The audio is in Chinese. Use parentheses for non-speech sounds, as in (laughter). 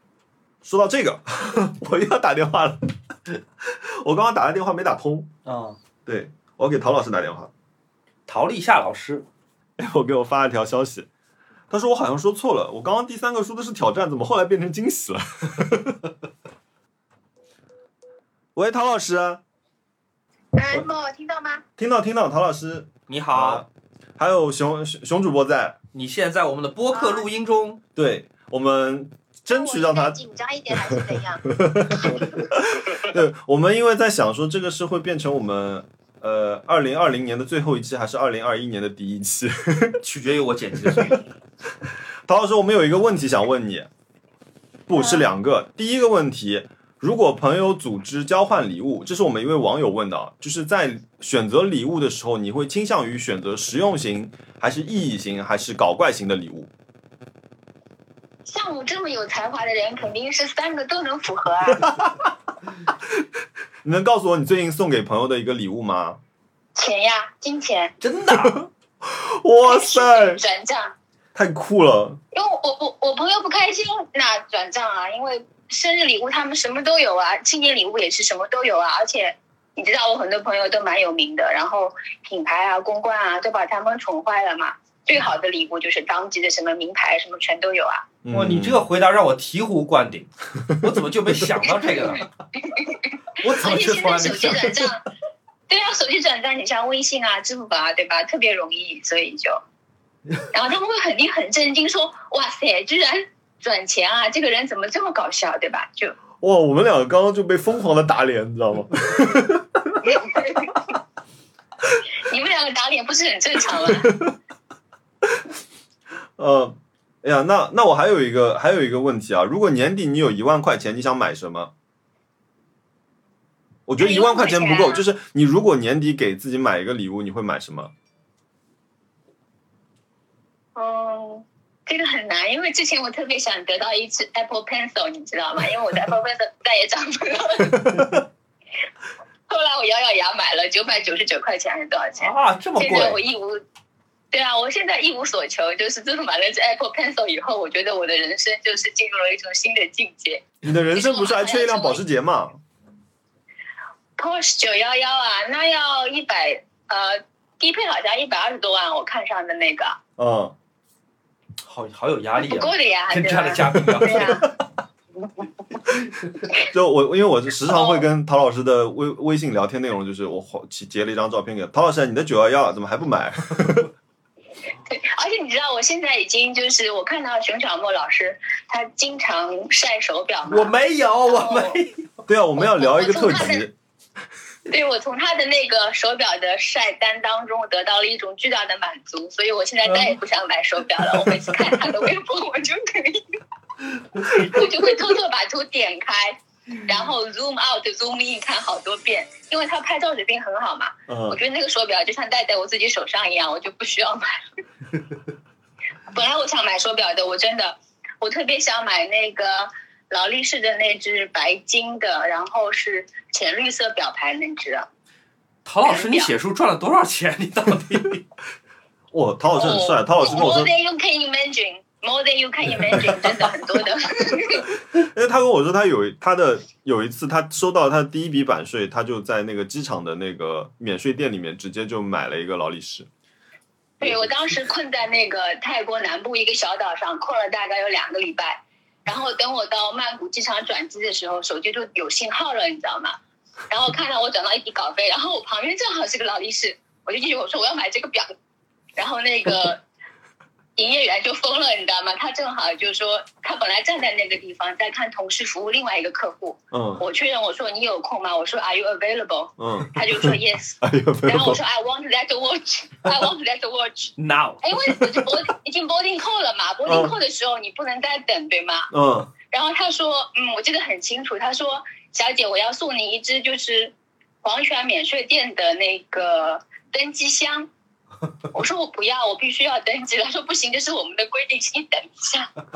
说到这个， (laughs) 我又要打电话了。 (laughs) 我刚刚打了电话没打通，啊、对我给陶老师打电话，陶立夏老师，我给我发了条消息，他说我好像说错了，我刚刚第三个说的是挑战，怎么后来变成惊喜了？ (laughs) 喂，陶老师，哎，猫，听到吗？听到听到，陶老师你好，啊还有熊熊熊主播在，呃你现在在我们的播客录音中。对我们争取让那我他再紧张一点还是怎 (laughs) 样？对，我们因为在想说这个是会变成我们呃二零二零年的最后一期，还是二零二一年的第一期？取决于我剪辑的速度。陶老师，我们有一个问题想问你，不是两个。嗯第一个问题，如果朋友组织交换礼物，这是我们一位网友问的啊，就是在选择礼物的时候，你会倾向于选择实用型，还是意义型，还是搞怪型的礼物？像我这么有才华的人，肯定是三个都能符合啊。 (laughs) 你能告诉我你最近送给朋友的一个礼物吗？钱呀，金钱， (laughs) 哎真的啊，哇塞，转账。太酷了！因为我我我朋友不开心，那转账啊，因为生日礼物他们什么都有啊，纪念礼物也是什么都有啊，而且。你知道我很多朋友都蛮有名的，然后品牌啊、公关啊都把他们宠坏了嘛。最好的礼物就是当季的什么名牌什么全都有啊。哇，你嗯这个回答让我醍醐灌顶，我怎么就没想到这个呢？ (laughs) 我怎而么且就现从来没想 (laughs) 到？在手机转账，对啊，手机转账，你像微信啊、支付宝啊，对吧？特别容易，所以就， (laughs) 然后他们会肯定很震惊，说：“哇塞，居然转钱啊！这个人怎么这么搞笑，对吧？”就， (laughs) 哇，我们两个刚刚就被疯狂的打脸，你知道吗？你们两个打脸不是很正常吗？啊呃，哎呀，那那我还有一个还有一个问题啊，如果年底你有一万块钱，你想买什么？我觉得一万块钱不一万块够，钱啊就是你如果年底给自己买一个礼物，你会买什么？嗯，这个很难，因为之前我特别想得到一支 Apple Pencil，你知道吗？因为我的 Apple Pencil 再也找不到了。 (laughs) 后来我咬咬牙买了九百九十九块钱还是多少钱？啊，这么现在我贵，一无，对啊，我现在一无所求，就是自从买了这 Apple Pencil 以后，我觉得我的人生就是进入了一种新的境界。你的人生不是还缺一辆保时捷吗？ Porsche 九幺幺啊，那要一百呃，低配好像一百二十多万，我看上的那个嗯，好好有压力不啊，够的呀，跟对这样的吧？嘉宾聊。对呀、就我因为我时常哦会跟陶老师的微微信聊天内容，就是我截截了一张照片给陶老师，啊你的九幺幺怎么还不买？ (laughs) 对， (laughs) 而且你知道，我现在已经就是我看到熊小莫老师，他经常晒手表嘛，我没有，我哦没对啊，我们要聊一个特我我辑，对我从他的那个手表的晒单当中，我得到了一种巨大的满足，所以我现在再也不想买手表了。我每次看他的微博，我就可以，我就会偷偷把图点开，然后 zoom out、zoom in 看好多遍，因为他拍照水平很好嘛。我嗯，觉得那个手表就像戴在我自己手上一样，我就不需要 (laughs) 买。本来我想买手表的，我真的，我特别想买那个劳力士的那只白金的，然后是浅绿色表盘那只。哦陶老师，你写书赚了多少钱？你到底？哇，陶老师很哦帅，陶老师跟我说，More than you can imagine, more than you can imagine，真的很 (laughs) 多的。因为哎他跟我说他有他的有一次他收到他的第一笔版税，他就在那个机场的那个免税店里面直接就买了一个劳力士，对我当时困在那个泰国南部一个小岛上，困了大概有两个礼拜。然后等我到曼谷机场转机的时候，手机就有信号了，你知道吗？然后看到我转到一笔稿费，然后我旁边正好是个劳力士，我就进去我说我要买这个表，然后那个营业员就疯了，你知道吗？他正好就说他本来站在那个地方在看同事服务另外一个客户，嗯我确认我说你有空吗？我说 Are you available？嗯， (laughs) 他就说 Yes，哎呦，然后我说 I want that watch，I want that watch。 now 因为我就我已经 boarding call 了嘛，boarding call 的时候你不能再等，对吗？嗯然后他说，嗯，我记得很清楚，他说，小姐，我要送你一只就是黄泉免税店的那个登机箱。我说我不要，我必须要登机。他说不行，这是我们的规定，请你等一下。